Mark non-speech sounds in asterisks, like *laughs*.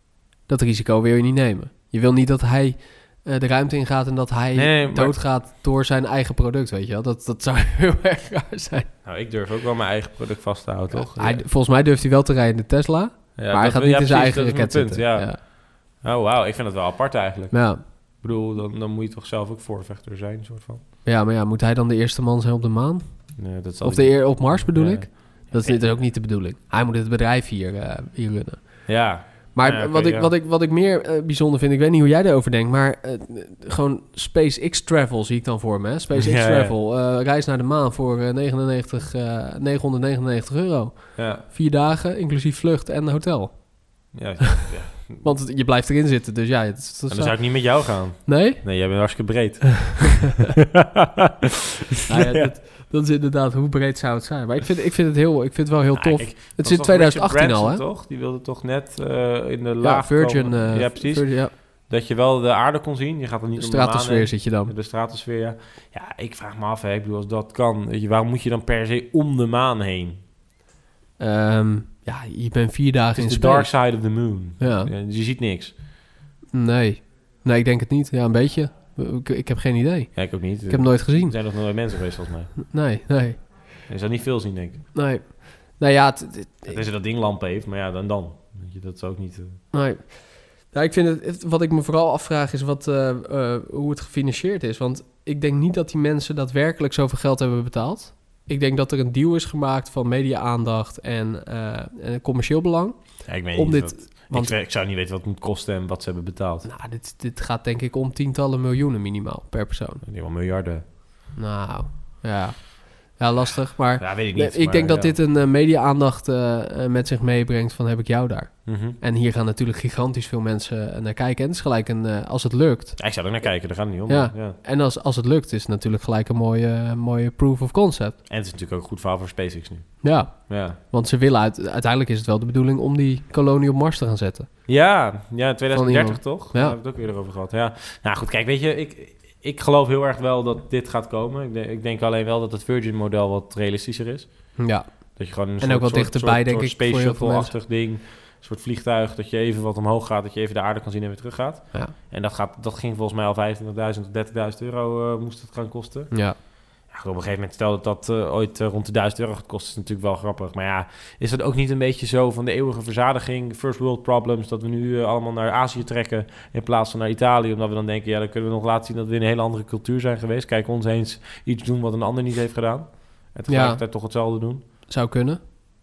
dat risico wil je niet nemen. Je wil niet dat hij eh, de ruimte ingaat en dat hij Nee, maar- doodgaat door zijn eigen product, weet je wel. Dat, dat zou *laughs* heel erg raar zijn. Nou, ik durf ook wel mijn eigen product vast te houden, toch? Hij, volgens mij durft hij wel te rijden in de Tesla, maar hij gaat niet in zijn eigen raket punt, zitten. Ja. ja. Oh, wauw, ik vind dat wel apart eigenlijk. Maar ja, Ik bedoel, dan, dan moet je toch zelf ook voorvechter zijn, soort van. maar ja, maar ja, moet hij dan de eerste man zijn op de maan? Nee, dat zal Of hij de niet- eer op Mars bedoel Ja. ik? Dat is dit ook niet de bedoeling. Hij moet het bedrijf hier, eh, hier runnen. Ja, Maar Ja, oké, wat, ik, ja. wat, ik, wat ik meer eh, bijzonder vind, ik weet niet hoe jij daarover denkt, maar eh, gewoon SpaceX Travel zie ik dan voor me. Hè? SpaceX *laughs* Ja, ja. Travel, eh, reis naar de maan voor eh, 99, eh, 999 euro. ja, Vier dagen, inclusief vlucht en hotel. *laughs* ja. ja. Want het- je blijft erin zitten, dus ja. Het, is- dat En dan zou- zou ik niet met jou gaan. Nee? Nee, jij bent hartstikke breed. Nou *laughs* ja, dat, dat is inderdaad, hoe breed zou het zijn? Maar ik vind, ik vind, het, heel, ik vind het wel heel Nou, tof. ik- het was is in toch 2018 Richard al, hè? Branson, toch? Die wilde toch net eh, in de Ja, laag Virgin. komen. eh, ja, precies. Virgin, ja. Dat je wel de aarde kon zien. Je gaat dan niet om de maan Stratosfeer zit je heen. dan. De stratosfeer, ja. Ja, ik vraag me af, hè. Ik bedoel, als dat kan, weet je, waarom moet je dan per se om de maan heen? Ehm, ja, je bent vier Het dagen is in de dark space. side of the moon. Ja. Ja, Je ziet niks. Nee. Nee, ik denk het niet. Ja, een beetje. Ik, ik heb geen idee. Ja, ik ook niet. Ik heb hem nooit Er gezien. zijn nog nooit mensen geweest, volgens mij. Nee, nee, Er zou niet veel zien, denk ik. nee. Nou ja, het, het- Tenzij dat ding lampen heeft, maar ja, dan dan. Weet je, Dat is ook niet... eh, nee. Nou, ik vind het, het- wat ik me vooral afvraag is wat, eh, eh, hoe het gefinancierd is. Want ik denk niet dat die mensen daadwerkelijk zoveel geld hebben betaald. Ik denk dat er een deal is gemaakt van media-aandacht en, eh, en commercieel belang. Ja, ik weet Om niet dit- wat- want- ik, weet- ik zou niet weten wat het moet kosten en wat ze hebben betaald. Ik Nou, dit, dit gaat denk ik om tientallen miljoenen minimaal per persoon. denk wel miljarden. Nou, ja. Ja, lastig, maar... Ja, weet ik Nee, niet. ik maar denk dat ja. dit een eh, media-aandacht eh, eh, met zich meebrengt van heb ik jou daar. Mhm. En hier gaan natuurlijk gigantisch veel mensen eh, naar kijken. En het is gelijk een, eh, als het lukt. Ja, ik zou er naar kijken, daar gaat het niet om. Ja. maar Ja. En als, als het lukt is het natuurlijk gelijk een mooie, eh, mooie proof of concept. En het is natuurlijk ook een goed verhaal voor SpaceX nu. Ja, Ja, want ze willen uit, uiteindelijk is het wel de bedoeling om die kolonie op Mars te gaan zetten. ja, ja 2030 iemand. toch? Ja. Daar hebben we het ook eerder over gehad. Ja. Nou goed, kijk, weet je, ik, ik geloof heel erg wel dat dit gaat komen. Ik, de- ik denk alleen wel dat het Virgin-model wat realistischer is. Ja, Dat je gewoon een En soort, ook wat soort- dichterbij, soort- denk soort ik, voor heel space veel shuttle-achtig ding. Een soort vliegtuig, dat je even wat omhoog gaat, dat je even de aarde kan zien en weer terug gaat. Ja. En dat, gaat, dat ging volgens mij al 25.000 tot 30.000 euro eh, moest het gaan kosten. ja. Ja, goed, op een gegeven moment, stel dat dat eh, ooit eh, rond de 1000 euro gaat kosten, is natuurlijk wel grappig. Maar ja, is dat ook niet een beetje zo van de eeuwige verzadiging, first world problems, dat we nu eh, allemaal naar Azië trekken in plaats van naar Italië, omdat we dan denken, ja, dan kunnen we nog laten zien dat we in een hele andere cultuur zijn geweest. Kijk ons eens iets doen wat een ander niet heeft gedaan. En tegelijkertijd toch hetzelfde doen. Zou kunnen.